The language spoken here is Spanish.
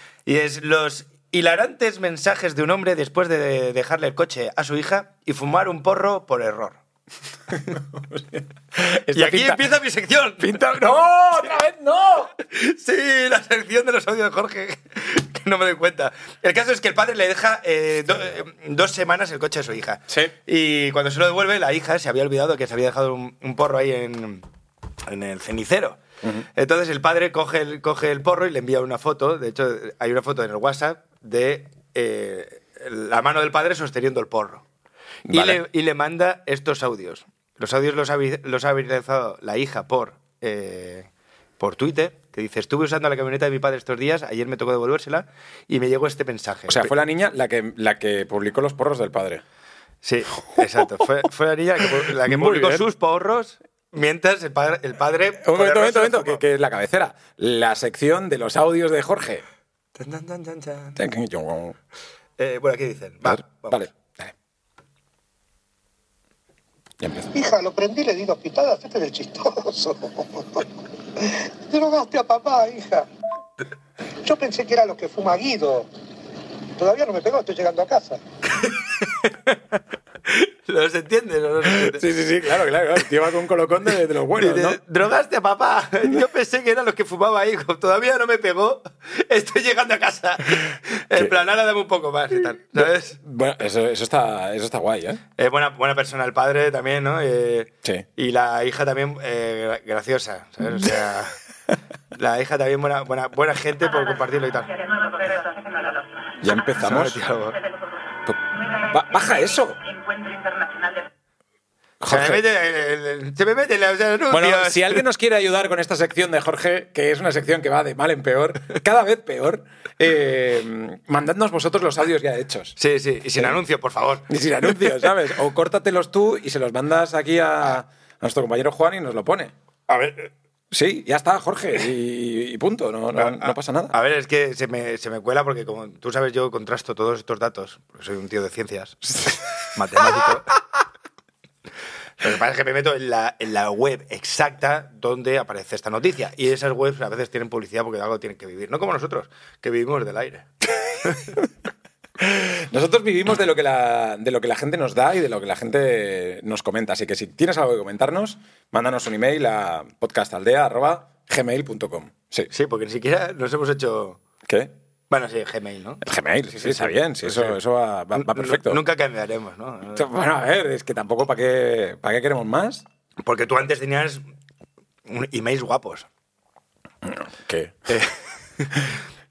y es los hilarantes mensajes de un hombre después de dejarle el coche a su hija y fumar un porro por error. y aquí empieza mi sección. Pinta... ¡No! ¡Otra vez no! Sí, la sección de los audios de Jorge, que no me doy cuenta. El caso es que el padre le deja eh, do- eh, dos semanas el coche a su hija. Sí. Y cuando se lo devuelve, la hija se había olvidado que se había dejado un, un porro ahí en, en el cenicero. Entonces el padre coge el, coge el porro y le envía una foto. De hecho, hay una foto en el WhatsApp de eh, la mano del padre sosteniendo el porro. Y, Vale. le, y le manda estos audios. Los audios los ha, vi- los ha viralizado la hija por, eh, por Twitter, que dice, estuve usando la camioneta de mi padre estos días, ayer me tocó devolvérsela y me llegó este mensaje. O sea, fue la niña la que, la que publicó los porros del padre. Sí, exacto. Fue, fue la niña la que, pu- la que Muy publicó bien. sus porros mientras el, padre- el padre... por Un momento, error momento, se lo momento, que, fumó. que es la cabecera. La sección de los audios de Jorge. Tan, tan, tan, tan, tan. Vale, Eh, bueno, aquí dicen. Va, vamos. vale. dale. Ya empieza. Hija, lo prendí y le di dos pitadas, este es el chistoso. Drogaste a papá, hija. Yo pensé que era lo que fuma Guido. Todavía no me pegó, estoy llegando a casa. ¿Los entiendes o no los entiendes? Sí, sí, sí, claro, claro. El tío va con colocón de, de los buenos, ¿no? Dice, Drogaste a papá. Yo pensé que era los que fumaba ahí. Como Todavía no me pegó. Estoy llegando a casa. En plan, ahora dame un poco más y tal. ¿Sabes? Bueno, eso, eso, está, eso está guay, ¿eh? Eh, buena, buena persona el padre también, ¿no? Eh, Sí. Y la hija también eh, gra- graciosa, ¿sabes? O sea, la hija también buena, buena, buena gente por compartirlo y tal. Ya empezamos. Se me ha metido algo. Ba- ¡Baja eso! Encuentro internacional de... Se me Jorge. mete, el- el- se me mete los anuncios. Bueno, si alguien nos quiere ayudar con esta sección de Jorge, que es una sección que va de mal en peor, cada vez peor, eh, mandadnos vosotros los audios ya hechos. Sí, sí, y sin anuncios, por favor. Y sin anuncios, ¿sabes? O córtatelos tú y se los mandas aquí a, a nuestro compañero Juan y nos lo pone. A ver, Sí, ya está, Jorge, y, y punto, no, no- no pasa nada. A ver, es que se me, se me cuela porque, como tú sabes, yo contrasto todos estos datos, porque soy un tío de ciencias, matemático. Lo que pasa es que me meto en la, en la web exacta donde aparece esta noticia. Y esas webs a veces tienen publicidad porque de algo tienen que vivir. No como nosotros, que vivimos del aire. Nosotros vivimos de lo, que la, de lo que la gente nos da y de lo que la gente nos comenta. Así que si tienes algo que comentarnos, mándanos un email a podcastaldea.gmail.com. Sí. Sí, porque ni siquiera nos hemos hecho ¿Qué? Bueno, sí, Gmail, ¿no? El Gmail, sí, sí, está bien. Sí, eso, eso va, va- va perfecto. Nunca cambiaremos, ¿no? Bueno, a ver, es que tampoco para qué, para qué queremos más. Porque tú antes tenías un- emails guapos. ¿Qué? Eh,